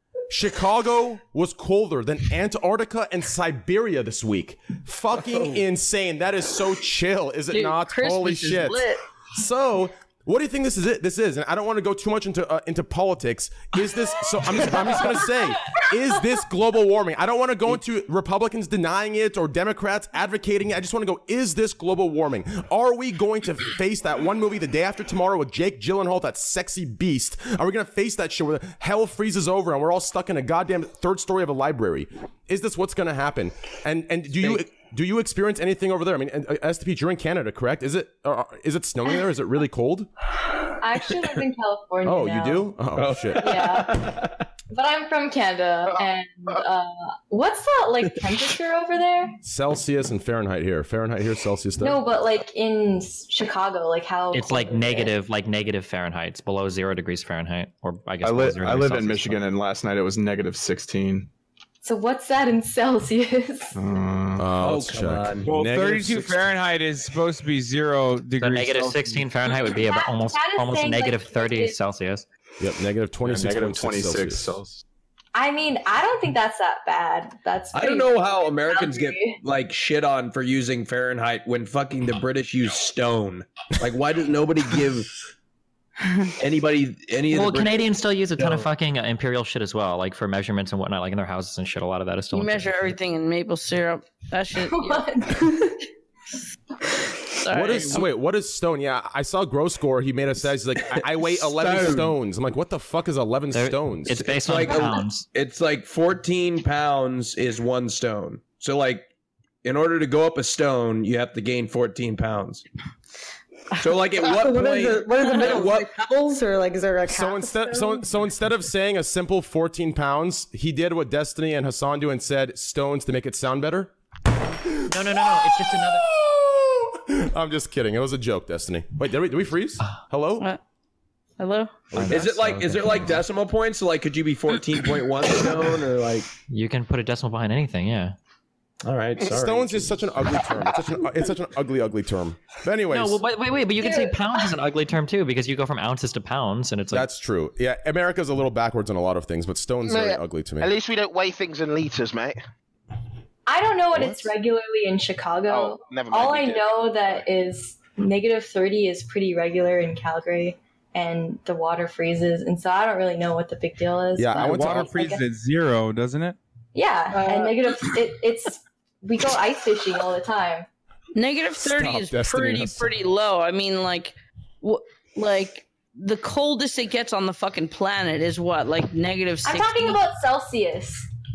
Chicago was colder than Antarctica and Siberia this week. Fucking insane. That is so chill, is it Oh. Dude, not? Christmas Holy is shit. lit. So, what do you think this is it? This is, and I don't want to go too much into uh, into politics. Is this so? I'm just, I'm just gonna say, is this global warming? I don't want to go into Republicans denying it or Democrats advocating it. I just want to go, is this global warming? Are we going to face that one movie the day after tomorrow with Jake Gyllenhaal, that sexy beast? Are we gonna face that shit where hell freezes over and we're all stuck in a goddamn third story of a library? Is this what's gonna happen? And and do you do you experience anything over there? I mean, and, uh, STP, you're in Canada, correct? Is it uh, is it snowing there? Is it really cold? I actually live in California. Oh, now. you do? Oh, shit. Yeah. But I'm from Canada, and uh, what's that like temperature over there? Celsius and Fahrenheit here. Fahrenheit here, Celsius there. No, but like in S- Chicago, like how It's like negative, like negative Fahrenheit. It's below zero degrees Fahrenheit, or I guess I, below li- zero I degrees live in Celsius. Michigan, and last night it was negative 16. So what's that in Celsius? oh, let's come check. on. Well, Negative 32 16. Fahrenheit is supposed to be zero degrees. negative 16 Fahrenheit would be about That- almost that is almost saying, like, negative 30 it's- Celsius. Yep, negative 26. negative 26 Celsius. I mean, I don't think that's that bad. That's I don't pretty- know how Americans get like shit on for using Fahrenheit when fucking the British use stone. Like, why does nobody give anybody any of Well, the British- Canadians still use a ton of fucking uh, imperial shit as well, like for measurements and whatnot, like in their houses and shit. A lot of that is still. You measure everything in maple syrup. That shit. Sorry. What is wait? What is stone? Yeah, I saw Gross Score. He made a stat. He's like, I, I weigh eleven Stone. stones. I'm like, what the fuck is eleven stones? a- it's like 14 pounds is one stone. So like in order to go up a stone, you have to gain 14 pounds. So like at what, what, point are the, what are the middles? what- like pebbles or like is there a So instead, so, so instead of saying a simple 14 pounds, he did what Destiny and Hassan do and said stones to make it sound better. No, no, no, no. It's just another. I'm just kidding. It was a joke, Destiny. Wait, did we, did we freeze? Hello? Hello? Is it like is it like decimal points? So like could you be 14.1 stone or like You can put a decimal behind anything, yeah. All right, Stones is such an ugly term. It's such an, it's such an ugly, ugly term. But anyways, No, well, wait, wait, wait, but you can say pounds is an ugly term too because you go from ounces to pounds, and it's like that's true. Yeah, America's a little backwards on a lot of things, but stones very ugly to me. At least we don't weigh things in liters, mate. I don't know what, it's regularly in Chicago. Oh, never mind, All you I did. know that is negative 30 is pretty regular in Calgary, and the water freezes, and so I don't really know what the big deal is. Yeah, but I water like a- freezes at zero, doesn't it? Yeah, Uh, and negative. It, it's we go ice fishing all the time. Negative 30 Stop, is Destiny pretty, Hustle. pretty low. I mean, like, wh- like the coldest it gets on the fucking planet is what? Like negative 60? I'm talking about Celsius.